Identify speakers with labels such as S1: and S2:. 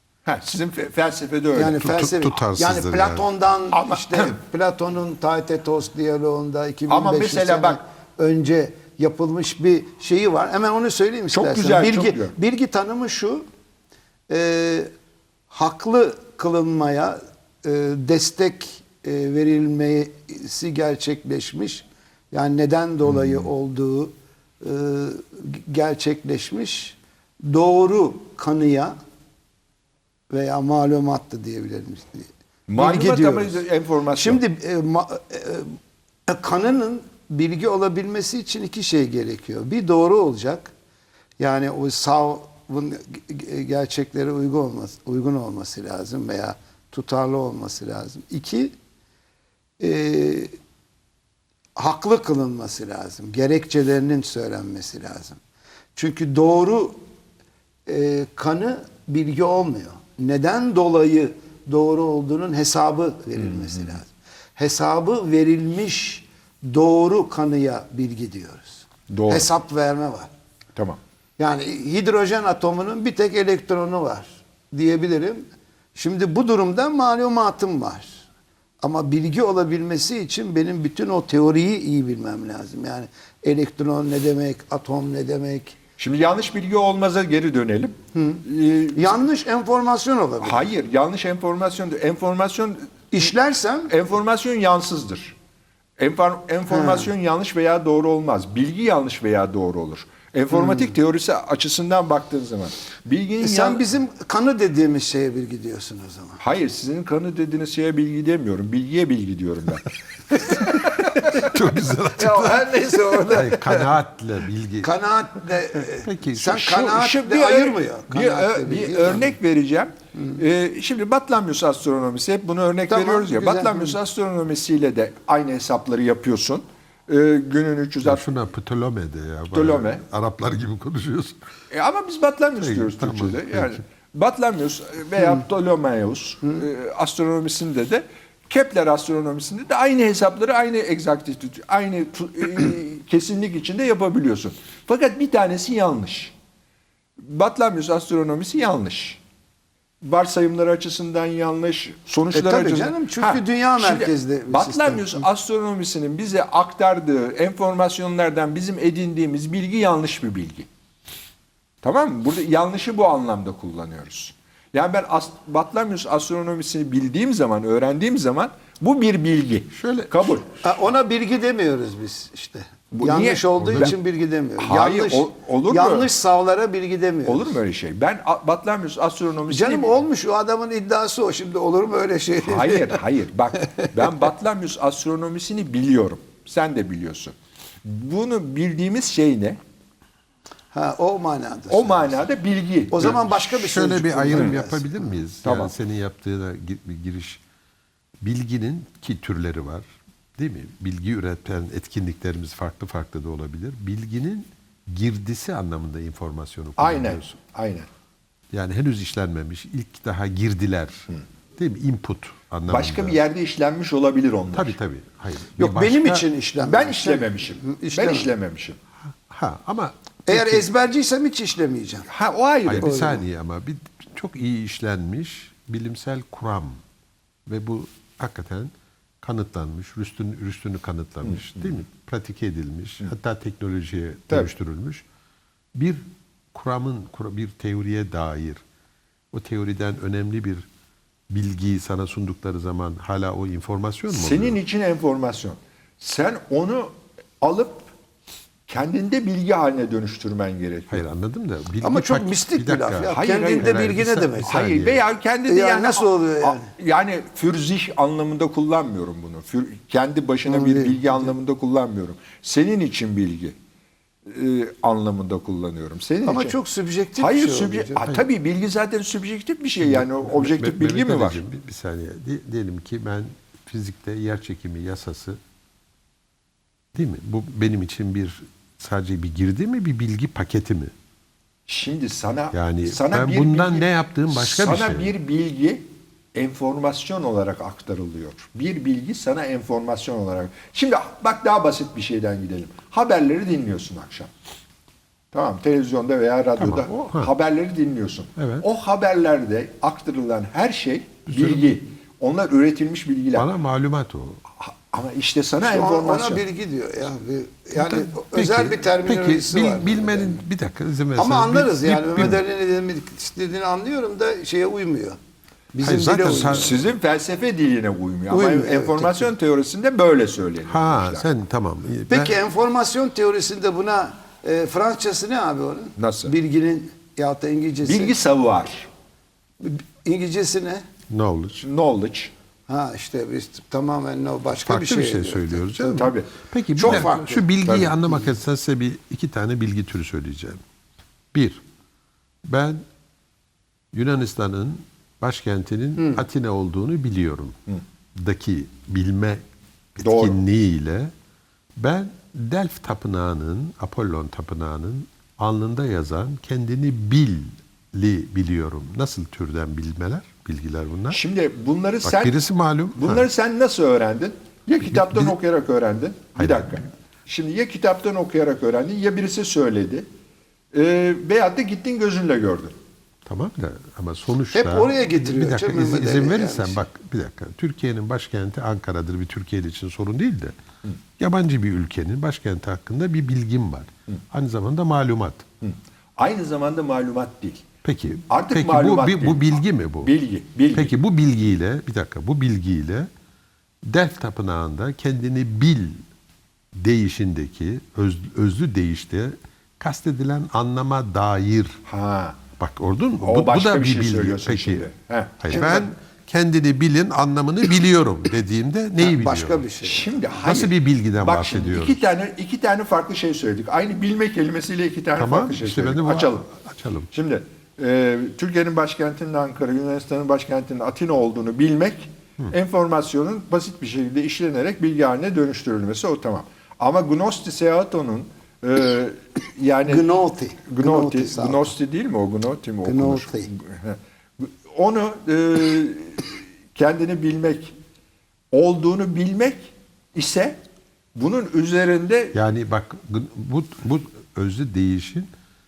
S1: ha, sizin fe- felsefede öyle.
S2: Yani
S3: Tut-
S2: felsefe yani
S3: tutarsızdır yani.
S2: Platon'dan
S1: Ama-
S2: işte Platon'un Taitetos diyaloğunda 2500
S1: Ama mesela
S2: sene
S1: bak-
S2: önce yapılmış bir şeyi var. Hemen onu söyleyeyim
S1: Çok
S2: istersen.
S1: güzel,
S2: bilgi,
S1: çok güzel.
S2: bilgi tanımı şu. e, haklı kılınmaya e, destek e, verilmesi gerçekleşmiş. Yani neden dolayı
S3: Hmm.
S2: olduğu e, gerçekleşmiş. Doğru kanıya veya malumat da diyebilirim.
S1: Malumat ama enformasyon.
S2: Şimdi e, ma- e, kanının bilgi olabilmesi için iki şey gerekiyor. Bir doğru olacak. Yani o savun gerçeklere uygun olması, uygun olması lazım veya tutarlı olması lazım. İki, e, haklı kılınması lazım. Gerekçelerinin söylenmesi lazım. Çünkü doğru e, kanı bilgi olmuyor. Neden dolayı doğru olduğunun hesabı verilmesi lazım. Hesabı verilmiş doğru kanıya bilgi diyoruz.
S1: Doğru.
S2: Hesap verme var.
S1: Tamam.
S2: Yani hidrojen atomunun bir tek elektronu var diyebilirim. Şimdi bu durumda malumatım var. Ama bilgi olabilmesi için benim bütün o teoriyi iyi bilmem lazım. Yani elektron ne demek, atom ne demek.
S1: Şimdi yanlış bilgi olmaza geri dönelim. Ee,
S2: Yanlış enformasyon olabilir.
S1: hayır, yanlış enformasyon. Enformasyon
S2: İşlersem
S1: Enformasyon yansızdır. Enfor- enformasyon yanlış veya doğru olmaz. Bilgi yanlış veya doğru olur. Enformatik teorisi açısından baktığın zaman bilginin
S2: Hmm. e, sen
S1: yan-
S2: bizim kanı dediğimiz şeye bilgi diyorsun o zaman.
S1: Hayır, sizin kanı dediğiniz şeye bilgi demiyorum. Bilgiye bilgi diyorum ben.
S3: Çok güzel.
S2: Ya her neyse orada
S3: Hayır, kanaatle bilgi.
S2: kanaatle
S3: Peki, şu-
S2: sen
S1: Şu-
S2: kanaatle
S1: şu bir ör-
S2: ayırmıyor.
S1: Bir, ö- bir
S2: Kanaatle bilgi
S1: örnek vereceğim. Ee, şimdi Batlamyus astronomisi hep bunu örnek
S2: Tamam,
S1: veriyoruz ya.
S2: güzel.
S1: Batlamyus astronomisiyle de aynı hesapları yapıyorsun. Ee, günün 360
S3: Şuna Ptolome de ya. Bayağı
S1: Ptolome.
S3: Araplar gibi konuşuyorsun.
S1: E ama biz Batlamyus
S3: Peki,
S1: diyoruz
S3: tamam,
S1: Türkçe'de.
S3: peki.
S1: Yani Batlamyus e, veya Ptolomeus e, astronomisinde de Kepler astronomisinde de aynı hesapları aynı exactitude, aynı tu- e, kesinlik içinde yapabiliyorsun. Fakat bir tanesi yanlış. Batlamyus astronomisi yanlış. Varsayımları açısından yanlış, sonuçları
S2: E tabii
S1: açısından...
S2: canım, çünkü dünya
S1: şimdi
S2: merkezli bir
S1: Batlamyus
S2: sistem.
S1: astronomisinin bize aktardığı enformasyonlardan bizim edindiğimiz bilgi yanlış bir bilgi. Tamam mı? Burada yanlışı bu anlamda kullanıyoruz. Yani ben as- Batlamyus astronomisini bildiğim zaman, öğrendiğim zaman bu bir bilgi. Şöyle kabul.
S2: Ha, Ona bilgi demiyoruz biz işte.
S1: Bu
S2: yanlış
S1: niye?
S2: olduğu
S1: Olur mu?
S2: için bilgi demiyoruz.
S1: Hayır,
S2: yanlış,
S1: ol- olur mu?
S2: Yanlış savlara bilgi demiyoruz.
S1: Olur mu şey öyle şey? Ben a- Batlamyus astronomisini
S2: Canım olmuş o adamın iddiası o. Şimdi olur mu öyle şey?
S1: Hayır, hayır. Bak ben Batlamyus astronomisini biliyorum. Sen de biliyorsun. Bunu bildiğimiz şey ne?
S2: Ha, o manada.
S1: O manada bilgi.
S2: O zaman başka bir şey
S3: Şöyle
S2: sözcük
S3: bir ayrım
S2: kullanacağız.
S3: yapabilir miyiz?
S1: Tamam.
S3: Yani senin yaptığına gi- bir giriş. Bilginin ki türleri var. Değil mi? Bilgi üreten etkinliklerimiz farklı farklı da olabilir. Bilginin girdisi anlamında informasyonu
S1: aynen.
S3: kullanıyorsun.
S1: Aynen.
S3: Yani henüz işlenmemiş, ilk daha girdiler. Değil mi? Input anlamında.
S1: Başka bir yerde işlenmiş olabilir onlar.
S3: Tabii tabii. Hayır. Bir
S2: Yok benim
S3: başka-
S2: için işlem.
S1: Ben işlememişim. Ben
S2: İşlememiş.
S1: işlememişim.
S3: Ha ama
S2: Eğer ezberciysem hiç işlemeyeceğim.
S1: Ha o ayrı.
S3: Hayır, bir saniye ama bir çok iyi işlenmiş bilimsel kuram ve bu hakikaten kanıtlanmış, rüstün, rüstünü kanıtlanmış değil mi? Pratik edilmiş, hatta teknolojiye
S1: Tabii.
S3: dönüştürülmüş. Bir kuramın, kura- bir teoriye dair o teoriden önemli bir bilgiyi sana sundukları zaman hala o informasyon mu
S1: Senin
S3: oluyor?
S1: için enformasyon. Sen onu alıp kendinde bilgi haline dönüştürmen gerekiyor.
S3: Hayır anladım da. bilgi
S2: Ama çok
S3: paket-
S2: mistik bir
S3: dakika.
S2: laf ya.
S1: Hayır,
S2: Kendinde
S3: hayır,
S2: bilgi
S3: hayır.
S2: ne demek?
S3: Bir
S1: Hayır
S3: saniye.
S1: veya kendi de
S2: Ya nasıl oluyor yani?
S1: a- yani fürzih anlamında kullanmıyorum bunu. Für- kendi başına
S2: Tamam,
S1: bir
S2: değil.
S1: bilgi anlamında kullanmıyorum. Senin için bilgi e, anlamında kullanıyorum. Senin
S2: Ama
S1: için-
S2: çok sübjektif
S1: Hayır,
S2: bir şey
S1: subje-
S2: oluyor.
S1: Aa, tabii bilgi zaten sübjektif bir şey yani o objektif
S3: Me-
S1: bilgi
S3: Mehmet
S1: mi var?
S3: Ali'cim, Bir, bir saniye. Di- diyelim ki ben fizikte yer çekimi yasası değil mi? Bu benim için bir sadece bir girdi mi bir bilgi paketi mi?
S1: Şimdi sana
S3: Yani
S1: sana
S3: ben
S1: bir
S3: bundan
S1: bilgi-
S3: ne yaptığım başka bir şey.
S1: Sana bir bilgi enformasyon olarak aktarılıyor. Bir bilgi sana enformasyon olarak. Şimdi bak daha basit bir şeyden gidelim. Haberleri dinliyorsun akşam. Tamam televizyonda veya radyoda
S3: Tamam, o- ha.
S1: haberleri dinliyorsun.
S3: Evet.
S1: O haberlerde aktarılan her şey bilgi. Onlar üretilmiş bilgiler.
S3: Bana malumat o.
S1: Ha- Ama işte sana
S2: Ona-
S1: enformasyon.
S2: Ona bilgi diyor. ya. Bir- Yani
S3: Tabii,
S2: özel
S3: peki,
S2: bir terminolojisi
S3: peki, bil-
S2: var.
S3: Bilmenin bir dakika izin verirseniz.
S2: Ama anlarız
S3: Bil-
S2: yani.
S3: bil-
S2: Mehmet Ali'nin ne demek istediğini anlıyorum da şeye uymuyor. Bizim
S3: Hayır,
S2: dile
S3: zaten
S2: uymuyor.
S3: sen-
S1: Sizin felsefe diline uymuyor. Ama
S2: Uymuyor, evet,
S1: enformasyon teorisinde böyle söyleniyor.
S3: Ha
S1: işte.
S3: sen tamam. Ben-
S2: Peki enformasyon teorisinde buna e, Fransızcası ne abi onun?
S1: Nasıl?
S2: Bilginin ya da İngilizcesi.
S1: Bilgi savuar.
S2: İngilizcesi ne?
S3: knowledge.
S1: Knowledge.
S2: Ha işte biz tamamen no başka
S3: Farklı
S2: bir şey, diyor.
S3: söylüyoruz canım.
S1: Tabii.
S3: Peki bir
S2: Çok
S3: dakika,
S2: farklı.
S3: şu bilgiyi
S1: Tabii.
S3: anlamak açısından size bir iki tane bilgi türü söyleyeceğim. Bir, ben Yunanistan'ın başkentinin Atina olduğunu biliyorum. Daki bilme
S1: Doğru.
S3: etkinliğiyle ben Delf Tapınağı'nın, Apollon Tapınağı'nın alnında yazan kendini billi biliyorum. Nasıl türden bilmeler, bilgiler bunlar?
S1: Şimdi bunları
S3: Bak
S1: sen
S3: birisi malum.
S1: bunları
S3: Ha.
S1: sen nasıl öğrendin? Ya kitaptan
S3: bir-
S1: okuyarak öğrendin. Bir
S3: Hayır.
S1: dakika. Şimdi ya kitaptan okuyarak öğrendin ya birisi söyledi. Ee, veyahut da gittin gözünle gördün.
S3: Tamam da ama sonuçta...
S2: Hep oraya getiriyor
S3: Bir dakika
S2: canım
S3: iz-
S2: Mehmet
S3: izin
S2: Ali
S3: verirsen
S2: yani.
S3: bak bir dakika. Türkiye'nin başkenti Ankara'dır bir Türkiye'li için sorun değil de. Yabancı bir ülkenin başkenti hakkında bir bilgim var. Aynı zamanda malumat.
S1: Aynı zamanda malumat değil.
S3: Peki.
S1: Artık
S3: peki
S1: malumat
S3: bu, bi-
S1: değil.
S3: bu bilgi mi bu?
S1: Bilgi, bilgi.
S3: Peki bu bilgiyle bir dakika bu bilgiyle Delf Tapınağı'nda kendini bil değişindeki öz, özlü değişte kastedilen anlama dair
S1: Ha.
S3: Bak ordun mu?
S1: O
S3: Bu, bu
S1: başka
S3: da
S1: bir
S3: bir
S1: şey
S3: bilgi.
S1: söylüyorsun
S3: Peki.
S1: şimdi. Heh.
S3: Hayır,
S1: Şimdi
S3: ben
S1: bak-
S3: kendini bilin anlamını biliyorum dediğimde neyi biliyorum?
S2: Başka bir şey.
S1: Şimdi hayır.
S3: Nasıl bir bilgiden
S1: Bak şimdi
S3: bahsediyoruz?
S1: iki tane iki tane farklı şey söyledik. Aynı bilme kelimesiyle iki tane
S3: Tamam,
S1: farklı şey
S3: işte ben de
S1: söyledik.
S3: bu-
S1: açalım.
S3: açalım.
S1: Şimdi e, Türkiye'nin başkentinin Ankara, Yunanistan'ın başkentinin Atina olduğunu bilmek enformasyonun basit bir şekilde işlenerek bilgi haline dönüştürülmesi o tamam. Ama Gnosti Seato'nun e, yani
S2: Gnoti.
S1: Gnoti,
S2: Gnoti Seato.
S1: Gnosti değil mi o Gnoti mi okunur?
S2: Gnoti.
S1: Onu e, kendini bilmek olduğunu bilmek ise bunun üzerinde
S3: Yani bak gın- bu, bu özlü değişin